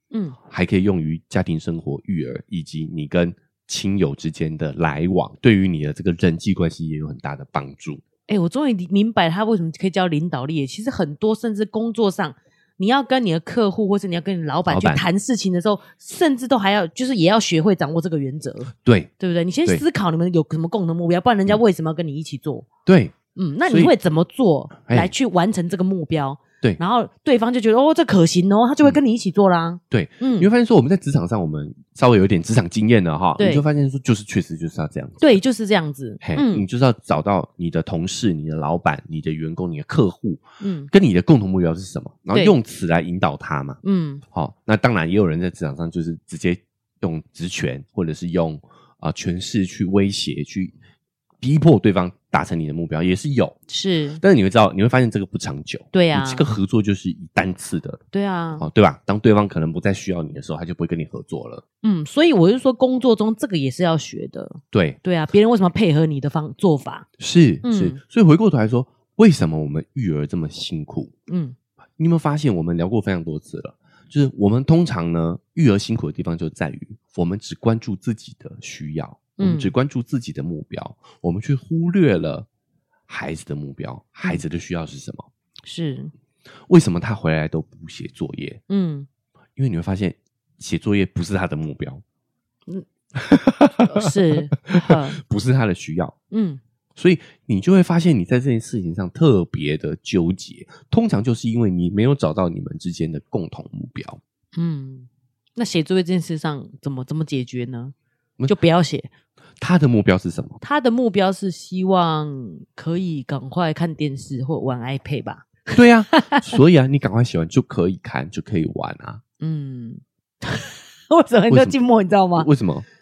嗯，还可以用于家庭生活、育儿以及你跟亲友之间的来往，对于你的这个人际关系也有很大的帮助。哎、我终于理明白他为什么可以叫领导力。其实很多，甚至工作上，你要跟你的客户或是你要跟你老板老去板谈事情的时候，甚至都还要就是也要学会掌握这个原则，对对不对？你先对思考你们有什么共同目标，不然人家为什么要跟你一起做？对，嗯，那所你以会怎么做哎来去完成这个目标？对然后对方就觉得哦，这可行哦，他就会跟你一起做啦。对，嗯你会，发现说我们在职场上，我们稍微有一点职场经验了哈，对你就发现说就是确实就是要这样子。对，就是这样子。嘿，你嗯就是要找到你的同事、你的老板、你的员工、你的客户，嗯跟你的共同目标是什么，然后对用此来引导他嘛。嗯，好、那当然也有人在职场上就是直接用职权或者是用啊、呃权势去威胁、去逼迫对方达成你的目标，也是有。是，但是你会知道，你会发现这个不长久。对啊你这个合作就是一单次的，对啊，哦，对吧？当对方可能不再需要你的时候，他就不会跟你合作了。嗯，所以我就说，工作中这个也是要学的。对，对啊，别人为什么配合你的方做法？是嗯是。所以回过头来说，为什么我们育儿这么辛苦？嗯，你有没有发现，我们聊过非常多次了，就是我们通常呢，育儿辛苦的地方就在于我们只关注自己的需要，我们嗯只关注自己的目标，我们却忽略了孩子的目标，孩子的需要是什么？是，为什么他回来都不写作业？嗯，因为你会发现，写作业不是他的目标，嗯 是，嗯呵不是他的需要，嗯，所以你就会发现你在这件事情上特别的纠结，通常就是因为你没有找到你们之间的共同目标。嗯，那写作业这件事上怎么怎么解决呢嗯？就不要写。他的目标是什么？他的目标是希望可以赶快看电视或玩 iPad 吧。对呀、所以啊，你赶快写完就可以看，就可以玩啊。嗯， 为什么为什叫么静默？你知道吗？为什么？